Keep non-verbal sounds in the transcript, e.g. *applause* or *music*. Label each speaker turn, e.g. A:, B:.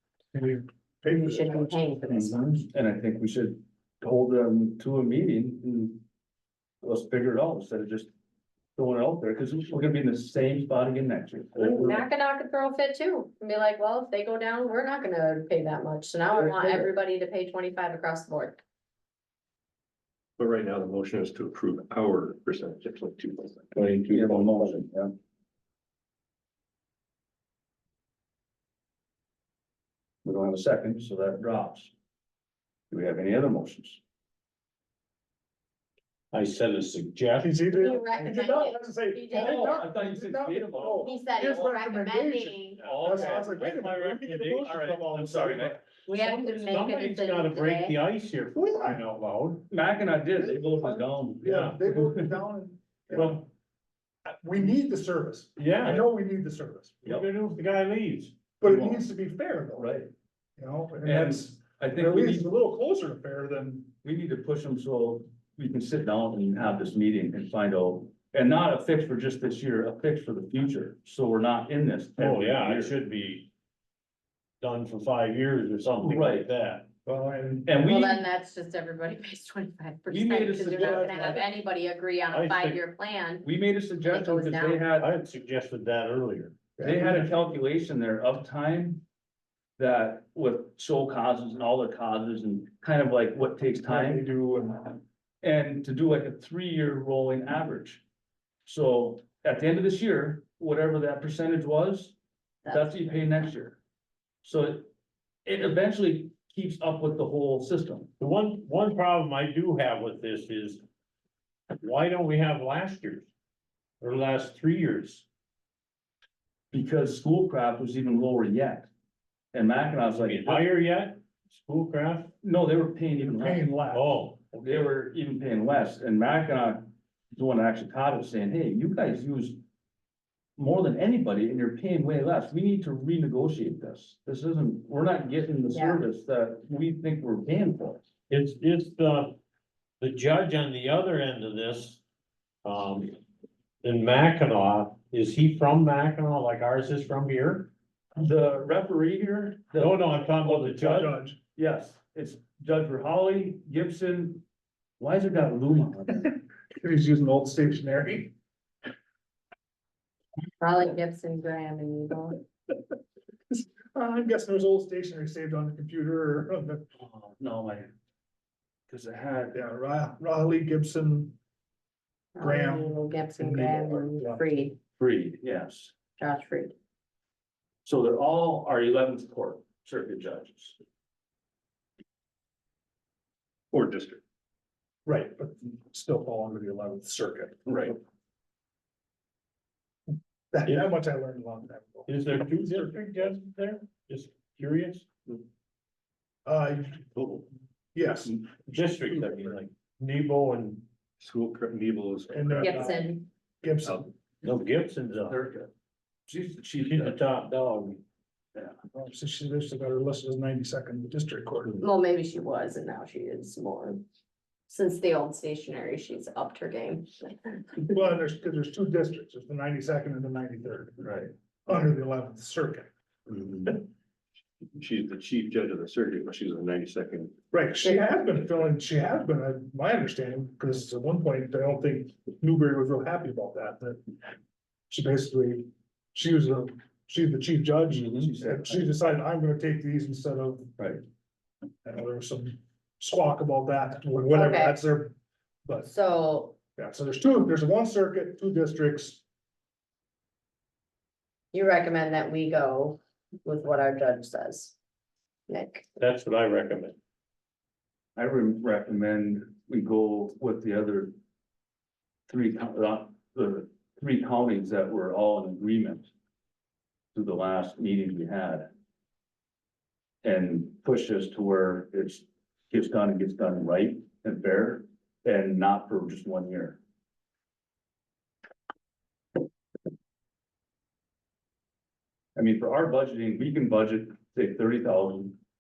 A: And we pay for
B: You
A: this
B: should be
A: much.
B: paying for this.
A: And I think we should hold them to a meeting and let's figure it out instead of just throwing it out there, because we're gonna be in the same spot again next year.
B: Mackinac could throw a fit too and be like, well, if they go down, we're not gonna pay that much. So now I want everybody to pay twenty-five across the board.
C: But right now, the motion is to approve our percentage, it's like two percent.
A: We have a motion, yeah. We don't have a second, so that drops. Do we have any other motions?
D: I said a suggestion.
A: He's either.
B: You recommend it. You did.
A: No, I thought you said
C: No.
A: favorable.
B: He said
A: Here's
B: he's recommending,
A: recommendation.
D: All
A: That's why I was like, wait a
D: right, my
A: minute, let me get the
D: recommendation-
A: motion
D: all right,
A: from all
D: I'm
A: this
D: sorry,
A: stuff.
D: Mac.
B: we have to make a
D: Somebody's gotta
B: decision
D: break the
B: today.
D: ice here, for crying out loud.
A: Mac and I did, they both went down.
E: Yeah, they
A: *laughs*
E: broke it down and, you know,
D: Well,
E: we need the service. I
D: yeah,
E: know we need the service,
D: what do you do if the guy leaves?
E: but it needs to be fair though,
A: Right,
E: you know, and
A: and
E: that's,
A: I think
E: at
A: we
E: least
A: need,
E: it's a little closer to fair than,
A: we need to push them so we can sit down and have this meeting and find out. And not a fix for just this year, a fix for the future, so we're not in this.
D: Oh, yeah,
A: every
D: it
A: year.
D: should be done for five years or something like
A: Right.
D: that.
E: well, and.
A: And
B: Well,
A: we,
B: then that's just everybody *laughs* pays twenty-five
A: You made
B: percent
A: a
B: because you're not gonna
A: suggestion.
B: have anybody agree on
D: I
B: a
D: think-
B: five-year plan.
A: we made a suggestion
B: goes
A: because
B: down.
A: they had,
D: I had suggested that earlier.
A: they had a calculation there of time. That with sole causes and all the causes and kind of like what takes time.
E: They do and.
A: And to do like a three-year rolling average. So at the end of this year, whatever that percentage was, that's what you pay next year. So it, it eventually keeps up with the whole system.
D: The one, one problem I do have with this is, why don't we have last year's? Or last three years?
A: Because Schoolcraft was even lower yet. And Mackinac was
D: I
A: like,
D: mean, higher yet, schoolcraft?
A: no, they were paying even less.
E: Paying less.
D: Oh,
A: They were even paying less. And Mackinac, the one that actually caught it saying, hey, you guys use more than anybody and you're paying way less. We need to renegotiate this. This isn't, we're not getting the
B: Yeah.
A: service that we think we're paying for.
D: It's, it's the, the judge on the other end of this, um, in Mackinac, is he from Mackinac like ours is from here?
A: The referee here,
D: No,
A: the,
D: no, I'm talking about the judge.
E: Judge,
A: yes, it's Judge Rahali, Gibson. Why is it got Luma on there?
E: he's using old stationery.
B: Probably Gibson, Graham and Eagle.
E: Uh, I'm guessing there's old stationery saved on the computer or, on the-
A: Oh, No, I. Cause it had,
E: yeah, Ra- Raleigh Gibson. Graham.
B: Eagle, Gibson,
E: And
B: Graham
E: Eagle,
B: and
E: yeah.
B: Freed,
A: Freed, yes.
B: Josh Freed.
A: So they're all our eleventh court circuit judges.
C: Or district.
E: Right, but still fall under the eleventh circuit.
A: Right.
E: That,
D: Yeah.
E: that much I learned a long time ago.
D: Is there two district judges there? Just curious.
E: Uh,
C: Total.
E: yes,
D: District, I mean, like Nebo and,
C: School, correct, Neville is.
E: And, uh,
B: Gibson,
E: Gibson.
D: no, Gibson's up.
A: Third. She's the chief.
D: She's the top dog.
E: Oh, So she listed, got her listed as ninety second district court.
B: well, maybe she was and now she is more. Since the old stationary, she's upped her game.
E: Well, and there's, 'cause there's two districts, there's the ninety second and the ninety third,
A: Right.
E: under the eleventh circuit.
C: Mm-hmm. She's the chief judge of the circuit, but she's the ninety-second.
E: Right, she has been filling, she has been, uh, my understanding, because at one point, I don't think Newberry was real happy about that, that. She basically, she was a, she's the chief judge,
A: Mhm.
E: she said, she decided, I'm gonna take these instead of.
A: Right.
E: I know there was some squawk about that, whatever,
B: Okay.
E: that's their, but,
B: So
E: yeah, so there's two, there's one circuit, two districts.
B: you recommend that we go with what our judge says? Nick,
D: That's what I recommend.
A: I would recommend we go with the other. Three, co- uh, the three counties that were all in agreement. To the last meeting we had. And push us to where it's, gets done and gets done right and fair, and not for just one year. I mean, for our budgeting, we can budget, say thirty thousand.